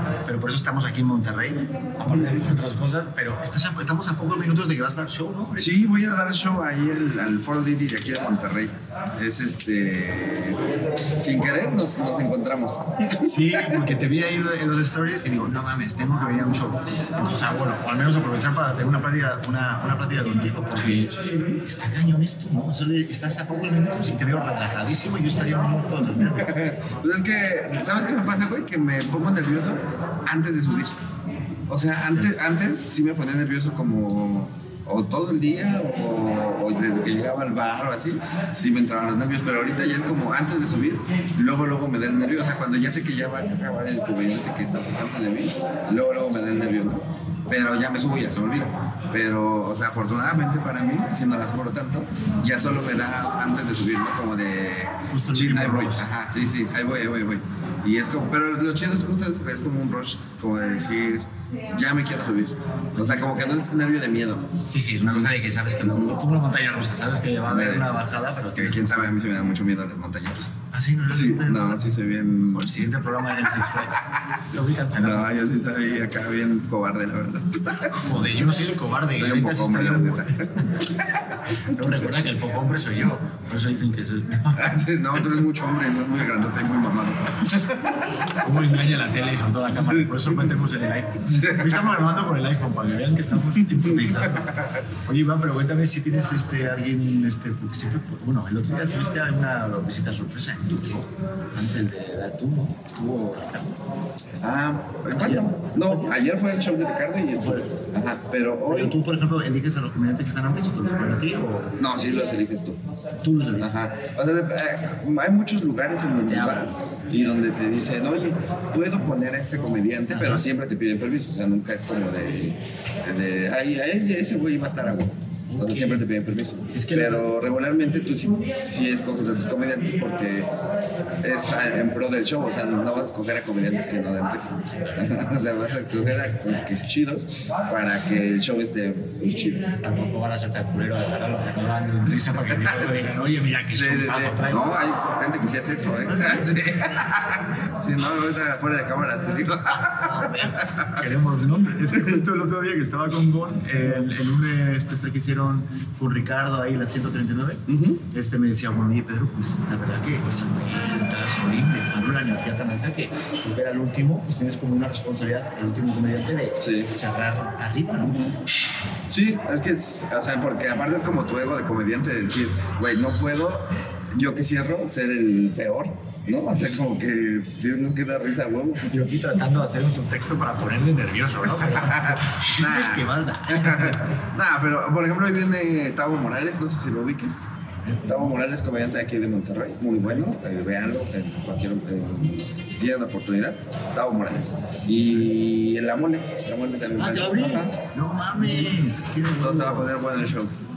pero por eso estamos aquí en Monterrey, aparte de otras cosas, pero estamos a pocos minutos de que vas a dar show, ¿no? Sí, voy a dar show ahí el- al Foro Didi de aquí de Monterrey. Es este. Sin querer nos, nos encontramos. Sí, porque te vi ahí en los stories y digo, no mames, tengo que venir a un show. Entonces, ah, bueno, o al menos aprovechar para tener una plática, una, una plática contigo, porque está cañón esto, ¿no? Solo estás a pocos minutos y te veo relajadísimo y yo estaría muerto de nervios. Pues es que, ¿sabes qué me pasa, güey? Que me pongo nervioso antes de subir. O sea, antes, antes sí me ponía nervioso como o todo el día o, o desde que llegaba al bar o así, sí me entraban los nervios, pero ahorita ya es como antes de subir, luego luego me da el nervio, o sea, cuando ya sé que ya va a acabar el comediante que está antes de mí, luego luego me da el nervio, ¿no? Pero ya me subo y ya se me olvida. Pero, o sea, afortunadamente para mí, haciendo las por tanto, ya solo me da antes de subir, ¿no? Como de... Justo. Ajá, sí, sí, ahí voy, ahí voy, ahí voy. Y es como, pero lo chido es justo es, es como un rush, como de decir, ya me quiero subir. O sea, como que no es nervio de miedo. Sí, sí, es una cosa de que sabes que no, como una montaña rusa, sabes que va a haber una bajada, pero Que quién sabe, a mí se me da mucho miedo las montañas rusas. Ah, sí, no, Sí, no, no, sí soy bien... Por el siguiente programa en Six Flags. Lo cancelado. No, yo sí soy acá bien cobarde, la verdad. Joder, yo soy el cobarde. Soy y un poco hombre, la No, recuerda que el poco hombre soy yo. Por eso dicen que soy. No, tú eres mucho hombre, no es muy grandote y muy mamado. Cómo engaña la tele y sobre todo la cámara. Por eso metemos en el iPhone. Hoy estamos grabando con el iPhone para que vean que estamos improvisando. Oye, Iván, pero cuéntame si tienes este, alguien. Este, porque siempre, bueno, el otro día tuviste una visita sorpresa en tu. Antes de dar tú, ¿no? Estuvo Ricardo. Ah, ¿cuándo? No, ayer fue el show de Ricardo y fue. Ajá, pero Pero hoy. tú, por ejemplo, eliges a los comediantes que están antes o te a ti o No, sí los eliges tú. tú los eliges. Ajá. O sea, de- eh, hay muchos lugares en donde vas y donde te dicen, oye, puedo poner a este comediante, pero siempre te piden permiso. O sea, nunca es como de, de ay, ay, ese güey va a estar a huevo". O sea, siempre te piden permiso. Es que- pero regularmente tú sí, sí escoges a tus comediantes porque es en pro del show. O sea, no vas a escoger a comediantes que no den risa. o sea, vas a escoger a que chidos para que el show esté pues, chido. Tampoco van a ser tan culero de los que no dan risa para que después digan, oye, mira que Sí, sí, showzazo sí. traigo. No, hay gente que sí hace eso, ¿eh? Sí. No, ahorita fuera de cámaras te digo. Queremos nombres. Es que justo el otro día que estaba con Gon en, un especial que hicieron con Ricardo ahí, la 139, este me decía, bueno, oye Pedro, pues la verdad que es entrar solemne, dejar una energía tan alta que pues, ver al último, pues tienes como una responsabilidad, el último comediante, de Sí. cerrar arriba, ¿no? Sí, es que, es- o sea, porque aparte es como tu ego de comediante de decir, güey, no puedo, yo que cierro, ser el peor, ¿no? O sea, como que tengo que dar risa huevo. Yo aquí tratando de hacer un subtexto para ponerle nervioso, ¿no? Pero. Nah, pero por ejemplo, hoy viene Tavo Morales, no sé si lo ubiques. Tavo Morales, comediante aquí de Monterrey, muy bueno, eh, véanlo en cualquier, eh, si tienen la oportunidad. Tavo Morales. Y la mole, la mole también. Ah. Ajá. No mames. ¿qué Entonces va a poner bueno el show.